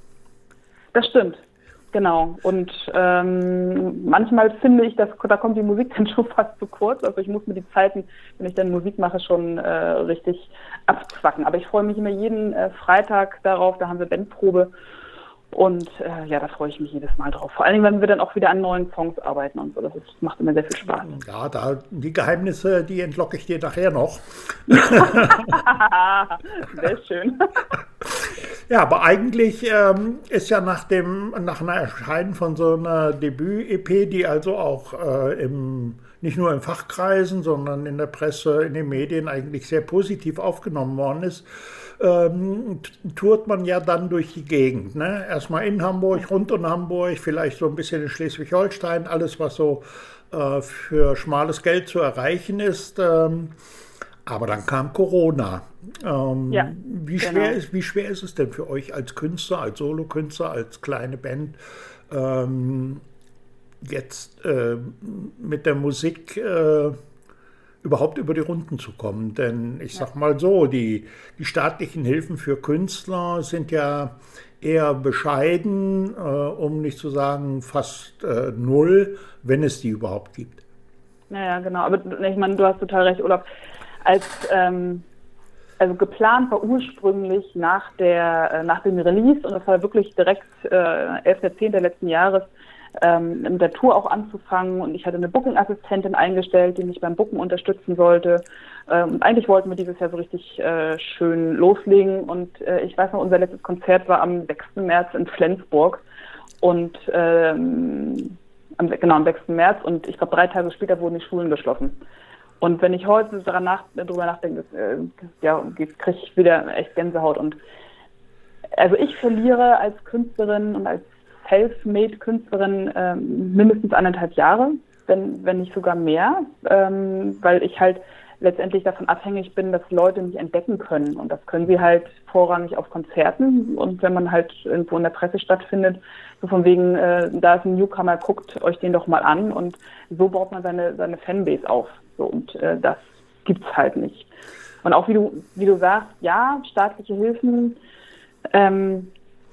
Das stimmt, genau. Und ähm, manchmal finde ich, dass da kommt die Musik dann schon fast zu kurz. Also ich muss mir die Zeiten, wenn ich dann Musik mache, schon äh, richtig abzwacken. Aber ich freue mich immer jeden äh, Freitag darauf, da haben wir Bandprobe. Und äh, ja, da freue ich mich jedes Mal drauf. Vor allem, wenn wir dann auch wieder an neuen Songs arbeiten und so. Das ist, macht immer sehr viel Spaß. Ja, da, die Geheimnisse, die entlocke ich dir nachher noch. sehr schön. Ja, aber eigentlich ähm, ist ja nach dem nach einer Erscheinen von so einer Debüt-EP, die also auch äh, im nicht nur in Fachkreisen, sondern in der Presse, in den Medien eigentlich sehr positiv aufgenommen worden ist, ähm, tourt man ja dann durch die Gegend. Ne? Erstmal in Hamburg, rund um Hamburg, vielleicht so ein bisschen in Schleswig-Holstein, alles, was so äh, für schmales Geld zu erreichen ist. Ähm, aber dann kam Corona. Ähm, ja, wie, schwer genau. ist, wie schwer ist es denn für euch als Künstler, als Solokünstler, als kleine Band, ähm, jetzt äh, mit der Musik äh, überhaupt über die Runden zu kommen. Denn ich sag mal so, die, die staatlichen Hilfen für Künstler sind ja eher bescheiden, äh, um nicht zu sagen fast äh, null, wenn es die überhaupt gibt. Naja, genau. Aber ich meine, du hast total recht, Olaf. Als ähm, also geplant war ursprünglich nach der äh, nach dem Release und das war wirklich direkt äh, 11.10. letzten Jahres ähm, in der Tour auch anzufangen. Und ich hatte eine Booking-Assistentin eingestellt, die mich beim Booken unterstützen sollte. Ähm, und eigentlich wollten wir dieses Jahr so richtig äh, schön loslegen. Und äh, ich weiß noch, unser letztes Konzert war am 6. März in Flensburg. Und ähm, am, genau am 6. März. Und ich glaube, drei Tage später wurden die Schulen geschlossen. Und wenn ich heute daran nach, darüber nachdenke, äh, ja, kriege ich wieder echt Gänsehaut. Und also ich verliere als Künstlerin und als Self-Made-Künstlerin ähm, mindestens anderthalb Jahre, wenn, wenn nicht sogar mehr, ähm, weil ich halt letztendlich davon abhängig bin, dass Leute mich entdecken können. Und das können sie halt vorrangig auf Konzerten und wenn man halt irgendwo in der Presse stattfindet, so von wegen, äh, da ist ein Newcomer, guckt euch den doch mal an und so baut man seine, seine Fanbase auf. So, und äh, das gibt's halt nicht. Und auch wie du, wie du sagst, ja, staatliche Hilfen, ähm,